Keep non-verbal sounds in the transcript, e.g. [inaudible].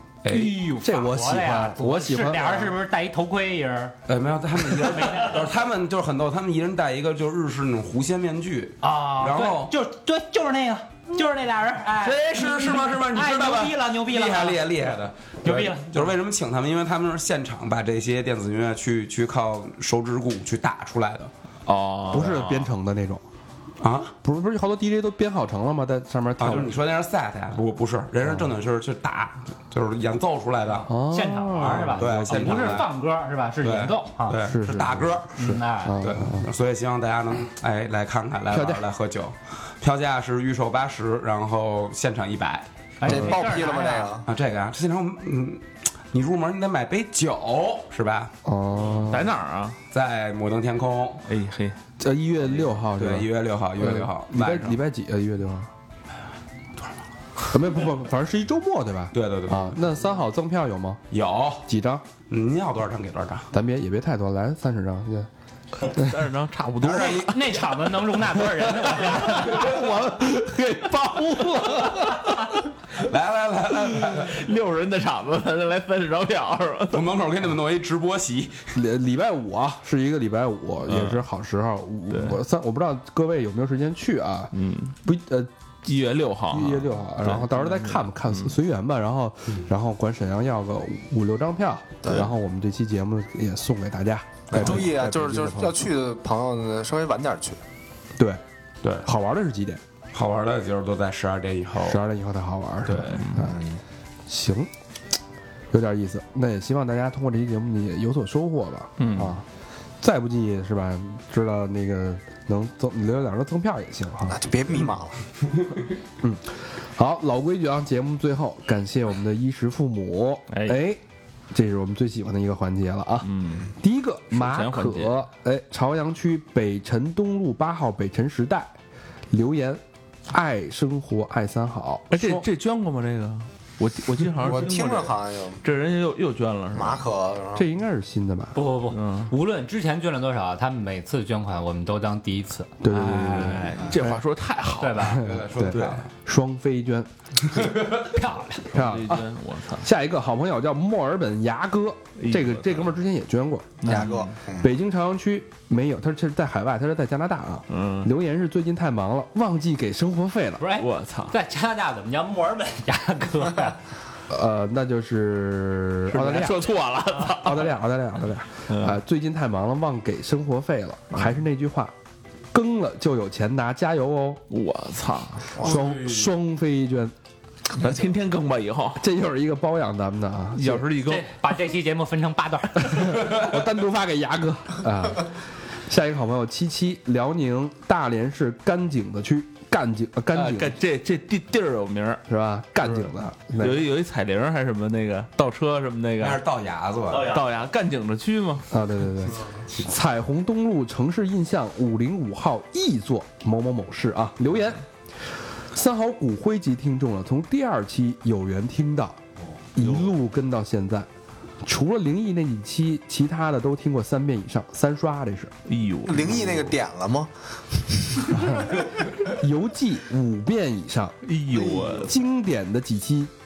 哎，呦这我喜欢法国的呀我喜欢啊是俩人是不是戴一头盔一人呃，没有，他们一 [laughs] 人就是他们就是很逗，他们一人戴一个就是日式那种狐仙面具啊？然后对就对，就是那个，就是那俩人，哎，哎，是是吗？是吗？你哎知道吧？牛逼了牛逼了厉害厉害厉害的，牛逼了对就是为什么请他们？因为他们是现场把这些电子音乐去去靠手指鼓去打出来的哦，不是编程的那种，啊不是不是好多 DJ 都编好程了吗？在上面啊！跳就是你说那是 set 呀？不不是，人是正经就是去打，就是演奏出来的。哦啊现场玩是吧？对啊现场不是玩放歌是吧？是演奏啊。对，是是是啊打歌。嗯，那对，哦所以希望大家能哎来看看，来票价玩，来喝酒。票价是预售八十，然后现场一百哎这没报事儿批了吗？拿着这啊。这个啊，这现场我们嗯，你入门你得买杯酒是吧？哦，在哪儿啊？在摩登天空，哎嘿，这一月六号是吧对，一？月六号，一月六号礼拜晚上礼。拜几啊？一月六号？呃多少？没不不，反正是一周末对吧？对对对，啊，那三好赠票有吗？有，嗯几张？你要多少张给多少张。咱别也别太多，来三十张。对三十张差不多，那那场子能容纳多少人呢？哎来来来来来， [laughs] 六十人的场子，咱就来三十张票是吧？我门口给你们弄一直播席，礼礼拜五啊，是一个礼拜五，也是好时候。我我三我不知道各位有没有时间去啊？嗯，不呃，一月六号啊，一月六号，然后到时候再看吧，看随缘吧。然后然后管沈阳要个五五六张票，然后我们这期节目也送给大家。哎注意啊，哎就是就是要去的朋友呢稍微晚点去。对对好玩的是几点？好玩的就是都在十二点以后。十二点以后才好玩，是吧？哦对嗯，行，有点意思。那也希望大家通过这期节目也有所收获吧。嗯啊，再不济是吧？知道那个能赠留两张赠票也行哈那。就别迷茫了，好，老规矩啊，节目最后感谢我们的衣食父母。哎哎，这是我们最喜欢的一个环节了啊。嗯，第一个马前环节可，哎，朝阳区北辰东路八号北辰时代留言，爱生活爱三好。哎，这说这捐过吗？这个，我记我记得好像我听过着这好像有这人又又捐了是吧？马可，然后这应该是新的吧？不不不，嗯无论之前捐了多少，他们每次捐款我们都当第一次，对对对对对，哎，这话说得太好对了，吧？对说对的对了，双飞娟 [laughs] 漂亮，漂这一亮。捐，我操！下一个好朋友叫墨尔本牙哥，哎这个这哥们儿之前也捐过。雅哥，嗯北京朝阳区没有，他是这是在海外，他是在加拿大啊。嗯，留言是最近太忙了，忘记给生活费了。不是？哎我操！ [laughs] 在加拿大怎么叫墨尔本牙哥 [laughs] 呀？呃，那就是澳大利亚，嗯说嗯错了，澳大利亚，澳大 [laughs] 利亚，澳大利亚。啊，最近太忙了，忘给生活费了。嗯还是那句话，更了就有钱拿，加油哦！我操！双双飞娟，咱天天更吧，以 [laughs] 后这又是一个包养咱们的啊，一小时一更这。把这期节目分成八段儿，我单独发给牙哥啊。下一个好朋友七七，辽宁大连市甘井子区，甘井呃甘啊井干这这地地儿有名儿，是吧？甘井的那有一有一彩铃儿还是什么那个倒车什么那那是个倒牙子吧？倒牙干井着区吗？啊，对对对，彩虹东路城市印象五零五号 E 座某某某市啊，留言，三好骨灰级听众了，从第二期有缘听到，一路跟到现在，除了灵异那几期，其他的都听过三遍以上，三刷这是。哎呦，嗯灵异那个点了吗？游记五遍以上，哎呦我，经典的几期，